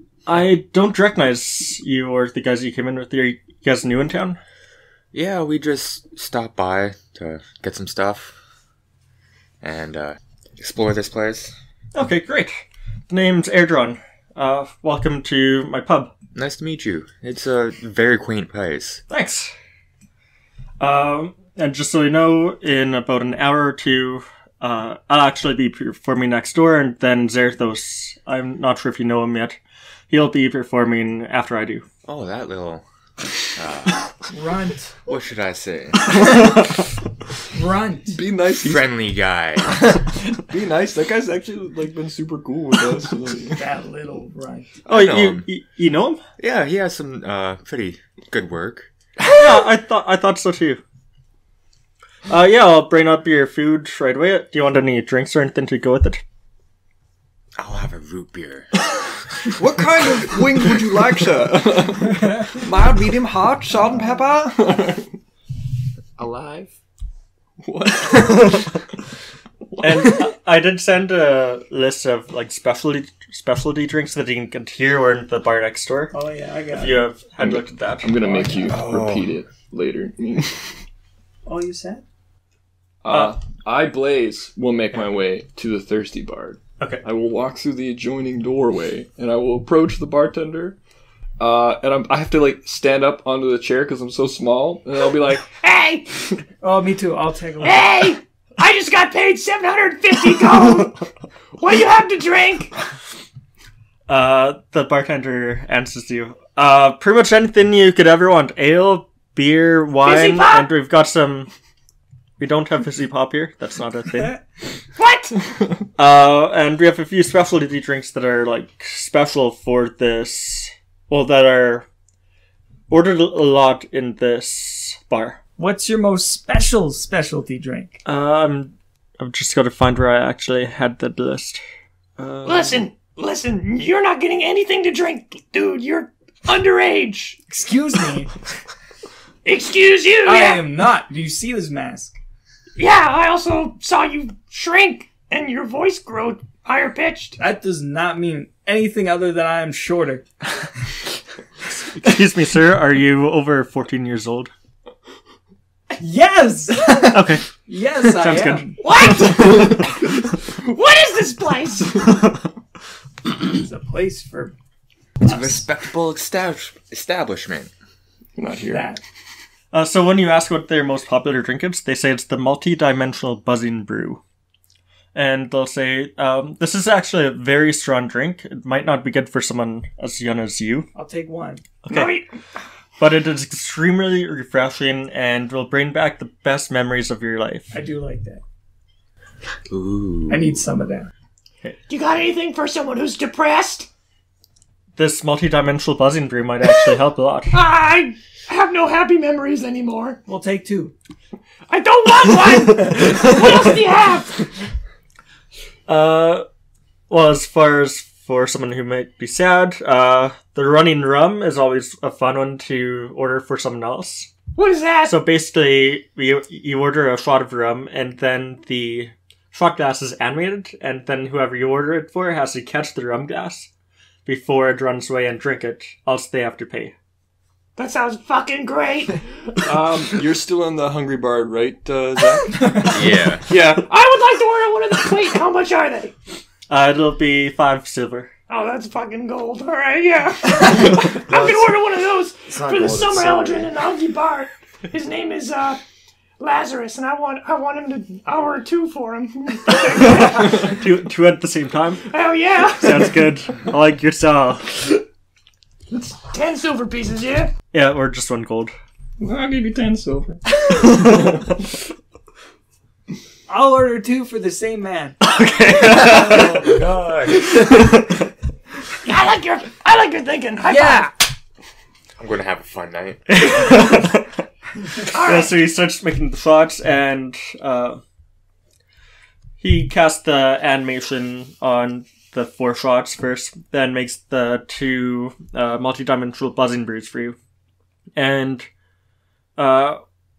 "I don't recognize you or the guys you came in with. Are you guys new in town?" Yeah, we just stopped by to get some stuff and uh, explore this place. Okay, great. The name's Airdron. Uh, welcome to my pub. Nice to meet you. It's a very quaint place. Thanks. Um, and just so you know, in about an hour or two, uh, I'll actually be performing next door, and then Zerthos, I'm not sure if you know him yet, he'll be performing after I do. Oh, that little Runt. What should I say? Runt. Be nice. Friendly guy. Be nice. That guy's actually like been super cool with us. That little runt. Oh, know you, you you know him? Yeah, he has some uh, pretty good work. yeah, I thought I thought so too. Uh, yeah, I'll bring up your food right away. Do you want any drinks or anything to go with it? I'll have a root beer. what kind of wings would you like, sir? Mild, medium, hot, salt and pepper. Alive? What? And uh, I did send a list of like specialty specialty drinks that you can get here or in the bar next door. Oh yeah, I got If it. you have had looked at that. I'm gonna make you Oh. repeat it later. All you said? Uh, I, Blaze, will make my way to the Thirsty Bard. Okay. I will walk through the adjoining doorway, and I will approach the bartender. Uh, and I'm, I have to like stand up onto the chair because I'm so small, and I'll be like, Hey, Oh, me too. I'll take a look. hey! I just got paid 750 gold. What do you have to drink? Uh, the bartender answers you. Uh, pretty much anything you could ever want: ale, beer, wine, and we've got some. We don't have fizzy pop here. That's not a thing. What? Uh, and we have a few specialty drinks that are like special for this. Well, that are ordered a lot in this bar. What's your most special specialty drink? Um, I've just got to find where I actually had that list. Uh, Listen, listen, you're not getting anything to drink, dude. You're underage. Excuse me. Excuse you. I Yeah, am not. Do you see this mask? Yeah. I also saw you shrink and your voice grow higher pitched. That does not mean anything other than I am shorter. excuse me, sir. Are you over fourteen years old? Yes. Okay. Yes, I Sounds good. am. What? what is this place? It's a place for It's a respectable estab- establishment. "I'm not here." that. Uh, so when you ask what their most popular drink is, they say it's the multi-dimensional buzzing brew. And they'll say, um, this is actually a very strong drink. It might not be good for someone as young as you, I'll take one. No, but it is extremely refreshing and will bring back the best memories of your life. I do like that. Ooh. I need some of that. Do you got anything for someone who's depressed? This multi-dimensional buzzing brew might actually help a lot. I have no happy memories anymore. We'll take two. I don't want one. what else do you have? Uh, well, as far as for someone who might be sad, uh, the running rum is always a fun one to order for someone else. What is that? So basically, you you order a shot of rum, and then the shot glass is animated, and then whoever you order it for has to catch the rum glass before it runs away and drink it, else they have to pay. That sounds fucking great. Um, you're still in the Hungry Bard, right, uh, Zach? Yeah. yeah. I would like to order one of the. Wait, how much are they? Uh, it'll be five silver. Oh, that's fucking gold. All right, yeah. I'm gonna order one of those for the gold, summer silver. Eladrin in the Huggy Bar. His name is uh Lazarus, and I want I want him to I order two for him. Two, two at the same time. Hell yeah! Sounds good. I like your style. Ten silver pieces, yeah. Yeah, or just one gold. I'll give you ten silver. I'll order two for the same man. Okay. oh, God. I like your I like your thinking. High Yeah. five. I'm gonna have a fun night. Yeah, so he starts making the shots, and uh, he casts the animation on the four shots first, then makes the two uh, multi-dimensional buzzing brews for you. And uh,